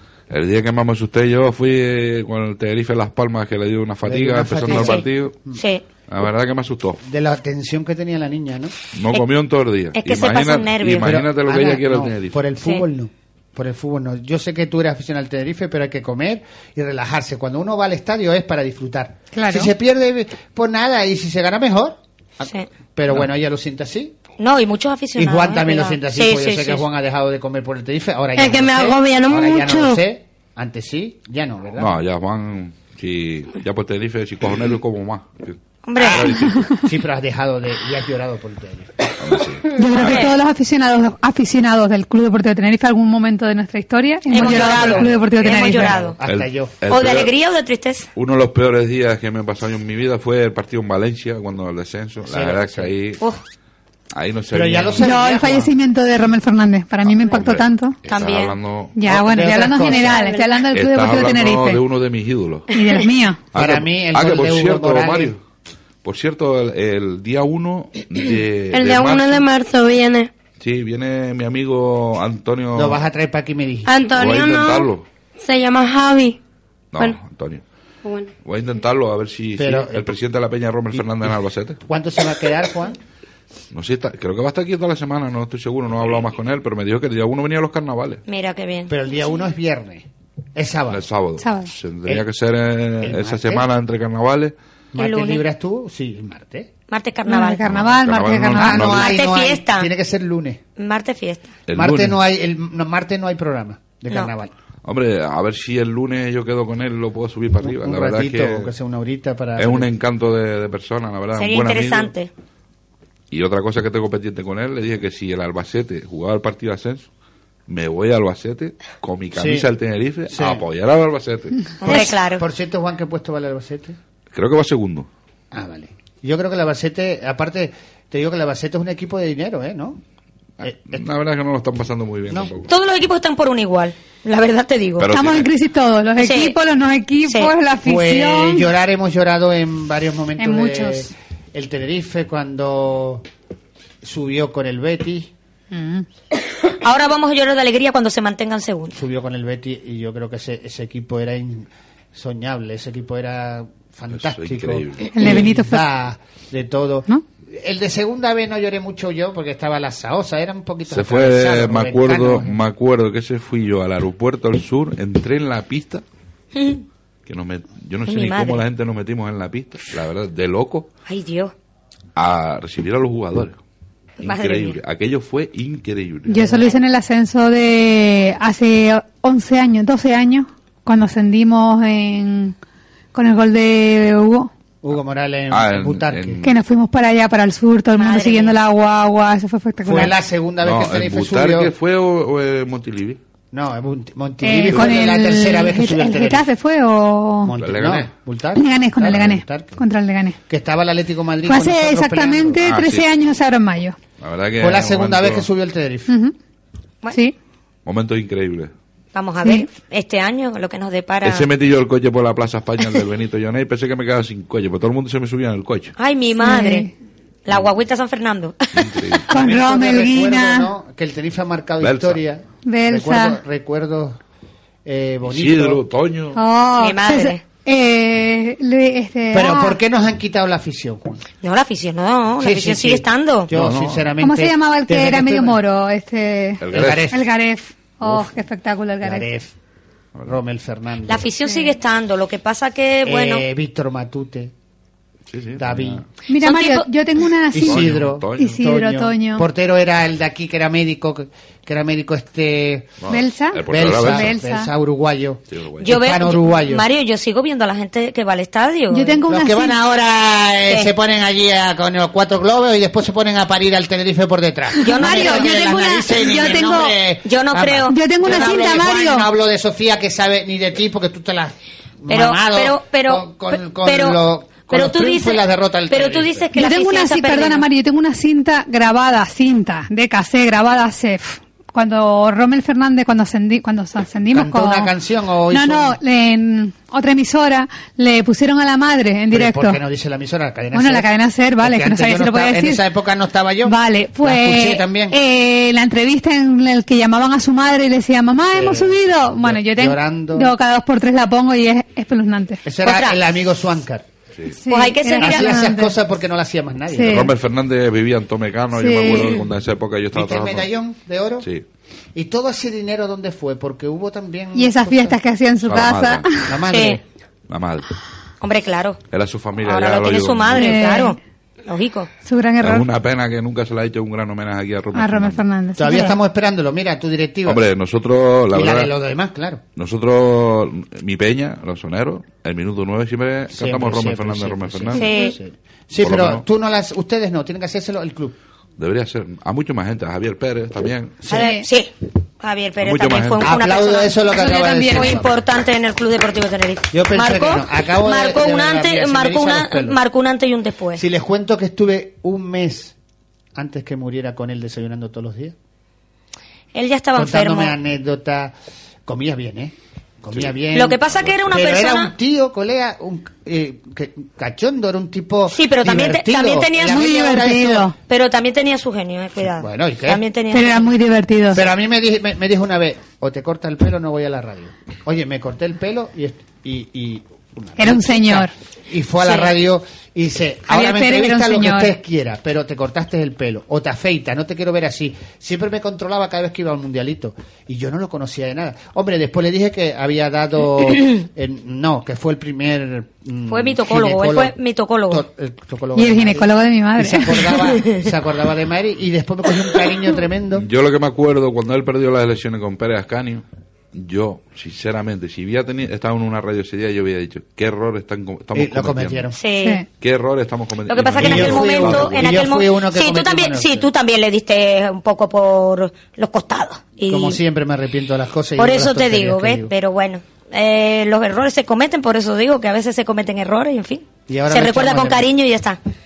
el día que más me asusté yo fui eh, con el Tenerife Las Palmas que le dio Le dio una fatiga una empezando fatiga. el partido. Sí. La verdad que me asustó. De la atención que tenía la niña, ¿no? No Es- comió en todo el día. es que se pasó un nervio. Imagínate Pero, lo que Ana, ella quiere no, al Tenerife. Por el Sí. fútbol no. Por el fútbol no. Yo sé que tú eres aficionado al Tenerife, pero hay que comer y relajarse. Cuando uno va al estadio es para disfrutar. Claro. Si se pierde, pues nada. Y si se gana, mejor. Ah, sí. Pero bueno, ella lo siente así. No, y muchos Y aficionados. Juan ¿eh? también lo Cuidado. siente así, Sí, porque yo sí, sé sí, que sí. Juan ha dejado de comer por el Tenerife. Ahora ya Es que no me lo sé. agobia, no Ahora ya mucho. lo sé. Antes sí, ya no, ¿verdad? No, ya Juan, si, ya por Tenerife, si cojonero como más. Hombre, Sí, pero has dejado de... y has llorado por el Tenerife. Yo creo que todos los aficionados aficionados del Club Deportivo Tenerife algún momento de nuestra historia hemos, Hemos llorado al llorado. Club Deportivo Hemos Tenerife. llorado. Hasta El- yo. el o de peor- alegría o de tristeza. Uno de los peores días que me he pasado en mi vida fue el partido en Valencia, cuando el descenso. Sí, la verdad es que ahí, Uf. ahí no se Pero ya veía- lo sé. Yo el fallecimiento de Romel Fernández para Ah, mí me impactó tanto. Estás hablando- Ya, bueno, estoy hablando en general, estoy hablando del Club Estás Deportivo hablando Tenerife. de uno de mis ídolos. Y de los míos. Ah, Para que- mí, el ah, que gol por de Hugo cierto, Morales- Mario. Por cierto, el, el día 1 de. El día 1 de marzo viene. Sí, viene mi amigo Antonio. Lo vas a traer para aquí, me Ah. dijiste. Voy a Antonio no. intentarlo. Se llama Javi. No, Bueno. Antonio. Bueno. Voy a intentarlo a ver si, si Pero- el presidente de la Peña, Romel Fernández en Albacete. ¿Cuánto se va a quedar, Juan? No sé, está- creo que va a estar aquí toda la semana, no estoy seguro, no he hablado más con él, pero me dijo que el día 1 venía a los carnavales. Mira qué bien. Pero el día 1 es viernes. Es sábado. El sábado. Sábado. Se- Tendría El- que ser eh, el esa martes. semana entre carnavales. ¿Martes lunes. libras tú? Sí, el martes. Martes No, carnaval. de carnaval, martes de Carnaval no- carnaval. no- hay, Martes hay. fiesta. Tiene que ser lunes. Martes fiesta. El martes lunes. no hay el no, martes no hay programa de No. carnaval. Hombre, a ver si el lunes yo quedo con él, lo puedo subir para arriba. un la verdad ratito, es que aunque sea una horita para es un encanto de, de persona, la verdad. un Sería Ah, buen amigo. interesante. Y otra cosa que tengo pendiente con él, le dije que si el Albacete jugaba el partido de ascenso, me voy a Albacete con mi camisa Sí. al Tenerife Sí. a apoyar al Albacete. Hombre, claro. Por cierto, Juan, ¿qué puesto vale Albacete? Creo que va segundo. Ah, vale. Yo creo que el Albacete, aparte, te digo que el Albacete es un equipo de dinero, ¿eh? ¿No? Ah. Eh, La verdad es que no lo están pasando muy bien tampoco. Todos los equipos están por un igual. La verdad te digo. Pero Estamos tiene- en crisis todos, los Sí. equipos, los no equipos, Sí. la Pues afición. llorar hemos llorado en varios momentos. En de- muchos. el Tenerife cuando subió con el Betis, Mm. Ahora vamos a llorar de alegría cuando se mantengan segundos. subió con el Betis y yo creo que ese, ese equipo era insoñable, ese equipo era fantástico. increíble. El de Benito Flor- Da, de todo. ¿No? El de segunda vez no lloré mucho yo porque estaba la Saosa, era un poquito ¿eh? Se fue, atravesado, me Robertano. acuerdo, me acuerdo que se fui yo al aeropuerto del sur, entré en la pista, que nos met- yo no Ay, sé mi ni madre. cómo la gente nos metimos en la pista, la verdad, de loco, Ay, Dios. a recibir a los jugadores. Madre Increíble, mía. aquello fue increíble. Yo eso lo hice en el ascenso de hace 11 años, 12 años, cuando ascendimos en, con el gol de Hugo. Hugo Morales en, Ah, en en- Butarque. en- Que nos fuimos para allá, para el sur, todo el mundo Madre siguiendo mía. la guagua, eso fue Fue espectacular. Eh, la segunda vez que el No, en Tenerife Butarque subió. fue o, o en Montilivi. No, en Mont- Montilivi Eh, fue con el, la tercera vez que el- subió el el Tenerife. Getafe fue o Monti- Le gané. no, Butarque. Leganés, con el Claro, Leganés, Butarque. contra el Leganés. Que estaba el Atlético de Madrid. Fue con hace nosotros exactamente peleando. Ah, 13 sí. años ahora en mayo. La verdad que peleando. Fue la era un segunda vez momento- que subió el Tenerife. Ujú. Bueno. Sí. Momento increíble. Vamos a Sí. ver este año lo que nos depara. Ese metí yo el coche por la Plaza España el del Benito Lloné y pensé que me quedaba sin coche, porque todo el mundo se me subía en el coche. Ay, mi madre. La guaguita San Fernando. Increíble. Con También Rommel, recuerdo, Guina. ¿no? Que el Tenerife ha marcado Belsa. historia. Belsa. Recuerdo- Recuerdos eh, Isidro, bonitos. Toño. Ah. Oh, Mi madre. César- eh, Luis, este, Pero ah, ¿por qué nos han quitado la afición? Juan? No, la afición no. La Sí, afición sí, sigue sí. estando. Yo, No, no. sinceramente. ¿Cómo se llamaba el que desde era medio estoy- moro? Este, El El Garef. el Garef. Oh, qué espectáculo el Garef. Garef. Rommel Fernández. La afición sigue estando. Lo que pasa que, eh, bueno, Víctor Matute. Sí, sí, David. tenía- Mira, Son Mario, tipo- yo tengo una sí. Isidro. Toño. Isidro, Toño. Portero era el de aquí que era médico, que que era médico este No, Belsa. el portero era Belsa, Belsa. Belsa. Belsa, uruguayo. Sí, uruguayo. yo veo. hispano uruguayo. Mario, yo sigo viendo a la gente que va al estadio. Yo tengo Los una que van sí. ahora eh, Sí. se ponen allí a- con los cuatro globos y después se ponen a parir al Tenerife por detrás. No Yo, me Mario, toquen yo las tengo una- narices ni yo mi tengo- nombre. yo no Mamá. creo. Yo tengo una no hablo cinta, de Juan, Mario. no hablo de Sofía que sabe ni de ti porque tú te las pero, mamado pero, pero, con, con- con pero, lo- con pero los tú triunfos dices, y las derrotas del pero tú Tenerife. dices que Yo la tengo una cinta, afición está perdiendo. perdona Mario, yo tengo una cinta grabada, cinta, de casé, grabada CEF. Cuando Rommel Fernández, cuando, ascendí, cuando ascendimos ¿Cantó con... una canción o No, hizo no, un- en otra emisora le pusieron a la madre en Pero directo. ¿Por qué no dice la emisora? La cadena Bueno, SER. la cadena SER, vale, Porque que no antes sabía yo si lo podía estaba- En decir. esa época no estaba yo. Vale, pues La escuché también. eh, la entrevista en la que llamaban a su madre y le decía, mamá, hemos subido. Bueno, yo tengo, Llorando. yo cada dos por tres la pongo y es espeluznante. Ese era Otra. el amigo Swancar. Sí, Pues hay que era seguir Hacía espeluznante. esas cosas porque no las hacía más nadie. Sí. ¿no? Robert Fernández vivía en Tomecano, yo Sí. me acuerdo que cuando en esa época yo estaba ¿Viste el trabajando. medallón de oro? Sí. ¿Y todo ese dinero dónde fue? Porque hubo también... Y esas fiestas que hacía en su La casa. madre. La madre. La madre. Hombre, claro. Era su familia. Ahora Eh, ya lo tiene ayudó su madre, mucho. claro. Lógico. Su gran mucho. Es error una pena que nunca se le ha hecho un gran homenaje aquí a Robert a Rommel Fernández. Todavía Sí. estamos esperándolo. Mira, tu directiva. Hombre, nosotros, la y la verdad, de los demás, claro. nosotros, mi peña, los soneros, el minuto nueve siempre Siempre, cantamos Rommel siempre, Fernández, siempre, Rommel siempre. Fernández. Sí. Sí, Por lo pero menos. tú no las... Ustedes no, tienen que hacérselo el club. Debería ser a mucho más gente, a Javier Pérez también. Sí. sí. Javier Pérez Mucho también más fue gente. una Aplaudo persona eso lo que Yo acaba de también decir. muy importante en el Club Deportivo Tenerife. Yo pensé marcó, que no. Acabo de- marcó de un ver la antes, mía, se me marcó, erizan una- los pelos. marcó un antes y un después. Si les cuento que estuve un mes antes que muriera con él desayunando todos los días. Él ya estaba contándome enfermo. anécdota. Comía bien, ¿eh? Comía Sí. bien. Lo que pasa que era una Pero persona- Era un tío, colega, un eh, que- cachondo, era un tipo. Sí, pero también, te- divertido. también tenía Era media hora eso. Pero también tenía su genio, eh, cuidado. Bueno, ¿y qué? También tenía su genio. divertido. Pero a mí me, di- me, me dijo una vez: o te corta el pelo o no voy a la radio. Oye, me corté el pelo y. est- y, y- una Era un señor. y fue a la Sí. radio y dice, Javier ahora me Pérez era un entrevista lo que señor. ustedes quieran, pero te cortaste el pelo o te afeita, no te quiero ver así. Siempre me controlaba cada vez que iba al mundialito y yo no lo conocía de nada. Hombre, después le dije que había dado, eh, no, que fue el primer... mm, Fue mitocólogo, él fue mitocólogo. to- el tocólogo Y el de Madrid. ginecólogo de mi madre. Y se acordaba, se acordaba de Mary y después me cogió un cariño tremendo. Yo lo que me acuerdo, cuando él perdió las elecciones con Pérez Ascanio, yo, sinceramente, si hubiera tenido, estado en una radio ese día, yo hubiera dicho, ¿qué error están, com- estamos Y lo cometiendo? cometieron. Sí. ¿Qué error estamos cometiendo? Lo que pasa que en aquel momento, en aquel momento, sí, tú también, sí, tú también le diste un poco por los costados. Y Como siempre me arrepiento de las cosas. y por de las eso te tonterías digo, que ¿ves? digo. Pero bueno, eh, los errores se cometen, por eso digo que a veces se cometen errores, y en fin. Y ahora se me recuerda echamos con de menos. cariño y ya está.